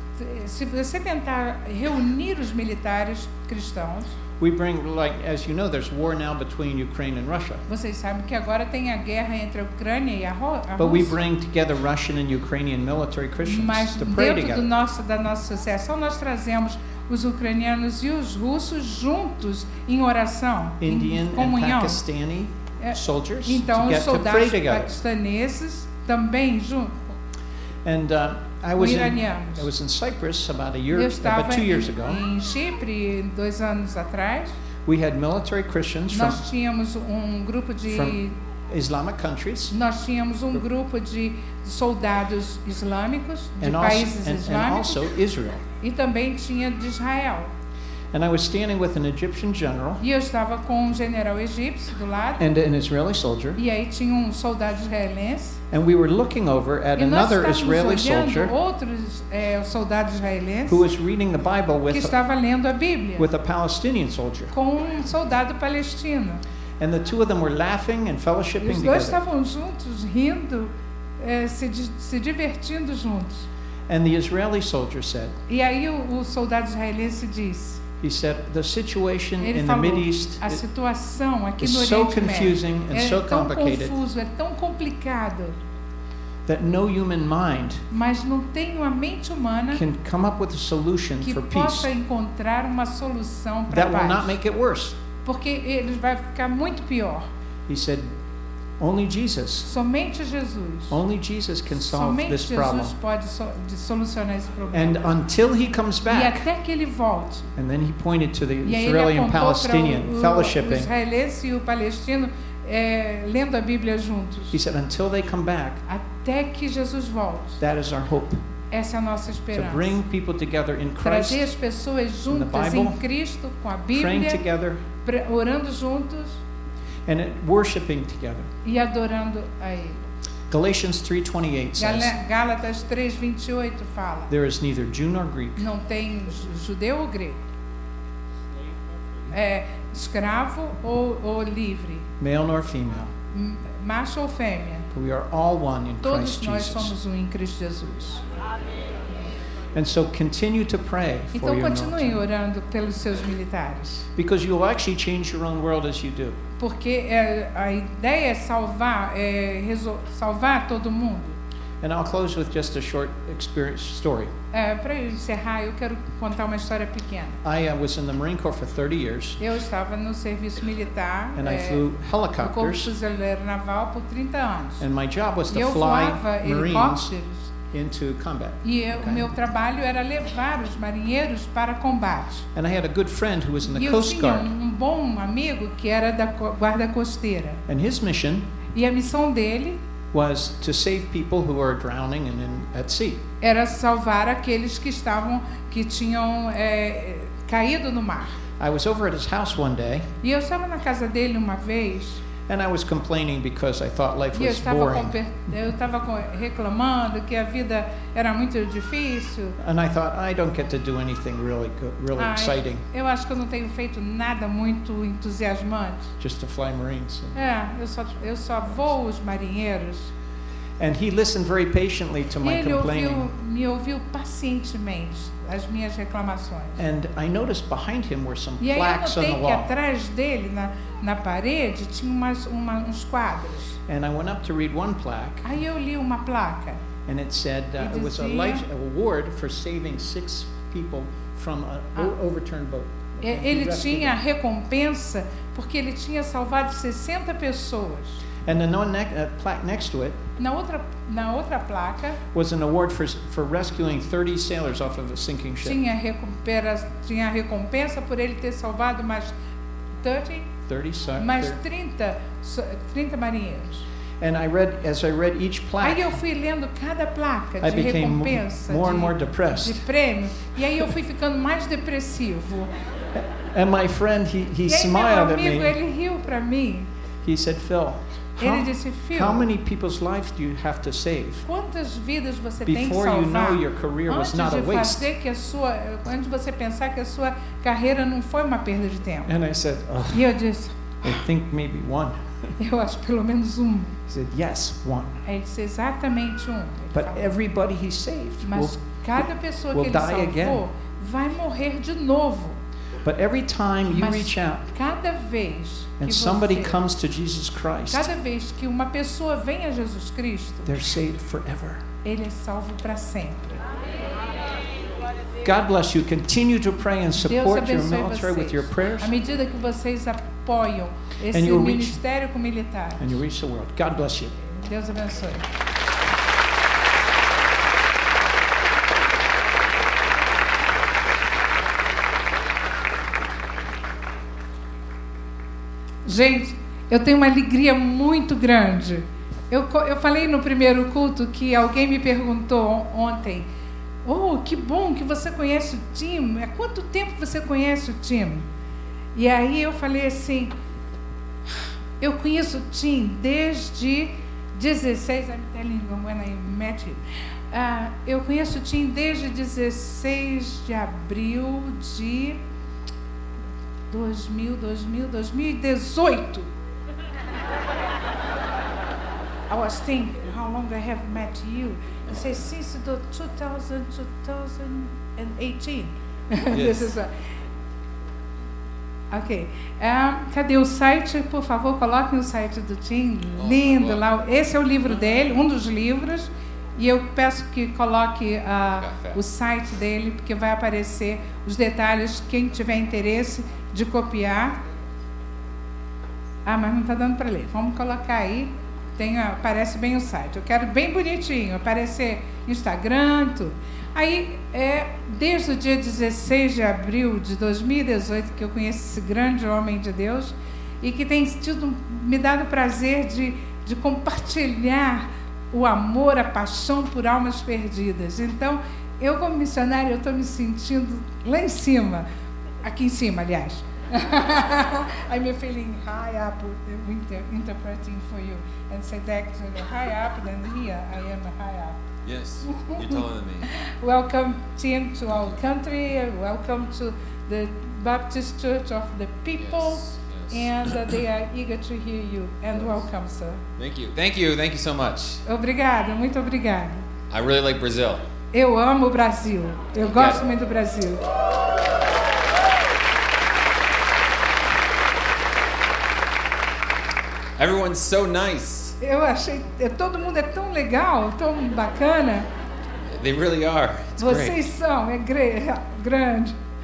se você tentar reunir os militares cristãos, We bring, like, as you know, there's war now between Ukraine and Russia. vocês sabem que agora tem a guerra entre a Ucrânia e a, Ro a But we Rússia. bring together Russian and Ukrainian military Mas Christians to pray dentro do together. nosso, da nossa associação, nós trazemos os ucranianos e os russos juntos em oração, Indian em and comunhão. Pakistani É, soldiers to Então, os get to pray soldados together. paquistaneses também juntos, And uh, I was in, iranianos. I was in Cyprus about a year, Eu about estava two em, years ago. em Chipre dois anos atrás. We had military Christians from Nós tínhamos um grupo de From- Islamic countries nós tínhamos um grupo de soldados islâmicos de and also, países and, and islâmicos also Israel. e também tinha de Israel. And I was standing with an Egyptian general E eu estava com um general egípcio do lado. and an Israeli soldier, E aí tinha um soldado israelense. and we were looking over at E nós another estávamos Israeli olhando soldier outros eh, soldados israelenses who was reading the Bible que with, estava lendo a Bíblia with a Palestinian soldier. com um soldado palestino. And the two of them were laughing and E fellowshipping os dois together. estavam juntos, rindo, eh, se, di- se divertindo juntos. And the Israeli soldier said, E aí o, o soldado israelense disse: he said, the situation Ele in the falou, Mideast a is situação aqui no is so Oriente Médio confusing and é so tão complicated confuso, é tão complicado, that no human mind mas não tem uma mente humana can come up with a solution que for peace possa encontrar uma solução para that will a not paz, make it worse. porque ele vai ficar muito pior. He said, only Jesus, Somente Jesus. only Jesus can solve Somente this Jesus problem. pode so- de- solucionar esse And problema. until he comes e back, até que ele volte. and then he pointed to the E aí Israeli ele and apontou para Palestinian o, o, o fellowshipping. israelense e o palestino eh, lendo a Bíblia juntos. He said, until they come back, Até que Jesus volte. that is our hope Essa é a nossa to esperança. bring people together in Trazer Christ, as pessoas the juntas Bible, em Cristo, com a praying Bíblia, together, pre- orando juntos and worshiping together. e adorando a Ele. Galatians 3:28 says, Galá- Gálatas 3:28 fala: there is neither Jew nor Greek, não tem ju- judeu ou grego. É escravo ou, ou livre, male nor female, m- macho ou fêmea. but we are all one in Todos Christ nós Jesus. somos um em Cristo Jesus. And so continue to pray for Então your continuem military, orando pelos seus militares, because you will actually change your own world as you do. porque é, a ideia é salvar, é resol- salvar todo mundo. And I'll close with just a short experience story. Para encerrar, É, eu quero contar uma história pequena. I uh, was in the Marine Corps for 30 years, Eu estava no serviço militar, and I é, flew no Corpo helicopters. Fuzileiro Naval, por 30 anos. And my job was E to eu voava fly Marines helicópteros into combat. E eu- o meu trabalho era levar os marinheiros para combate. And I had a good friend who was in E the eu Coast tinha Guard, um bom amigo que era da co- guarda costeira. and his mission E a missão dele was to save people who are drowning and in, at sea. era salvar aqueles que estavam, que tinham é, caído no mar. I was over at his house one day, E eu estava na casa dele uma vez and I was complaining because I thought life e eu was estava, boring. comper- eu estava com- reclamando que a vida era muito difícil. And I thought I don't get to do anything really good, really Ai, exciting, eu acho que eu não tenho feito nada muito entusiasmante. just to fly Marines. É, eu só, eu só vou os marinheiros. And he listened very patiently to E my ele ouviu, complaining. me ouviu pacientemente as minhas reclamações. And I noticed behind him were some E aí eu plaques on the notei que wall. atrás dele, na, na parede, tinha umas, uma, uns quadros. And I went up to read one plaque, Aí eu li uma placa. and it said uh, E it was a dizia- life award for saving six people from an o- Ah. overturned boat. E- Ele tinha a recompensa porque ele tinha salvado 60 pessoas. And the no ne- uh, plaque next to it Na outra, na outra placa, was an award for, s- for rescuing 30 sailors off of a sinking ship. tinha, recupera, tinha recompensa por ele ter salvado mais 30 30 sailors. mais 30, so- 30 marinheiros. And I read, as I read each plaque, Aí eu fui lendo cada placa I de became mo- recompensa, more and more de, de depressed. prêmio, e aí eu fui ficando mais depressivo. And my friend, he, he e aí meu smiled at amigo, me. ele riu para mim. He said, Phil, Ele how, disse, Phil, how many people's lives do you have to save quantas vidas você tem que before you know salvar your career antes was not a de waste? fazer que a sua, antes de você pensar que a sua carreira não foi uma perda de tempo? And I said, "Ugh, E eu disse, I think maybe one. eu acho pelo menos um. He said, yes, one. Aí ele disse, exatamente um. Ele But falou. everybody he saved will Mas cada pessoa will que ele die salvou again. vai morrer de novo. But every time you Mas- reach out Cada vez que and somebody você- comes to Jesus Christ, cada vez que uma pessoa vem a Jesus Cristo, they're saved forever. ele é salvo para sempre. God bless you. Continue to pray and Deus support your abençoe military with your vocês. prayers, À medida que vocês apoiam esse And you'll reach- ministério com militares. and you reach the world. God bless you. Deus abençoe. Gente, eu tenho uma alegria muito grande. Eu, co- eu falei no primeiro culto que alguém me perguntou on- ontem Oh, que bom que você conhece o Tim. Há quanto tempo você conhece o Tim? E aí eu falei assim: Eu conheço o Tim desde 16. I'm telling you when I met him. Ah, eu conheço o Tim desde 16 de abril de 2000, 2000, 2018. I was thinking how long I have met you. He says since the 2000, 2018. Yes. this is a... Ok. Ah, cadê o site? Por favor, coloquem o site do Tim. Lindo lá. Esse é o livro dele, um dos livros. E eu peço que coloque ah, Café. o site dele, porque vai aparecer os detalhes. Quem tiver interesse de copiar. Ah, mas não está dando para ler. Vamos colocar aí. Tem, a- aparece bem o site. Eu quero bem bonitinho, aparecer Instagram, tudo. Aí, é, desde o dia 16 de abril de 2018, que eu conheço esse grande homem de Deus e que tem tido, me dado o prazer de, de compartilhar o amor, a paixão por almas perdidas. Então, eu, como missionária, eu estou me sentindo lá em cima, aqui em cima, aliás. I'm feeling high up, inter interpreting for you, and say that uh, high up, then here I am high up. Yes, you're taller than me. Welcome, team, to our country. and Welcome to the Baptist Church of the People. Yes, yes. And uh, they are eager to hear you. And welcome, sir. Thank you. Thank you. Thank you so much. Obrigada, muito obrigada. I really like Brazil. Eu amo o Brasil. Eu gosto muito do Brasil. Everyone's so nice. Eu achei. é, Todo mundo é tão legal, tão bacana. They really are. It's Vocês great. são, é gre- grande.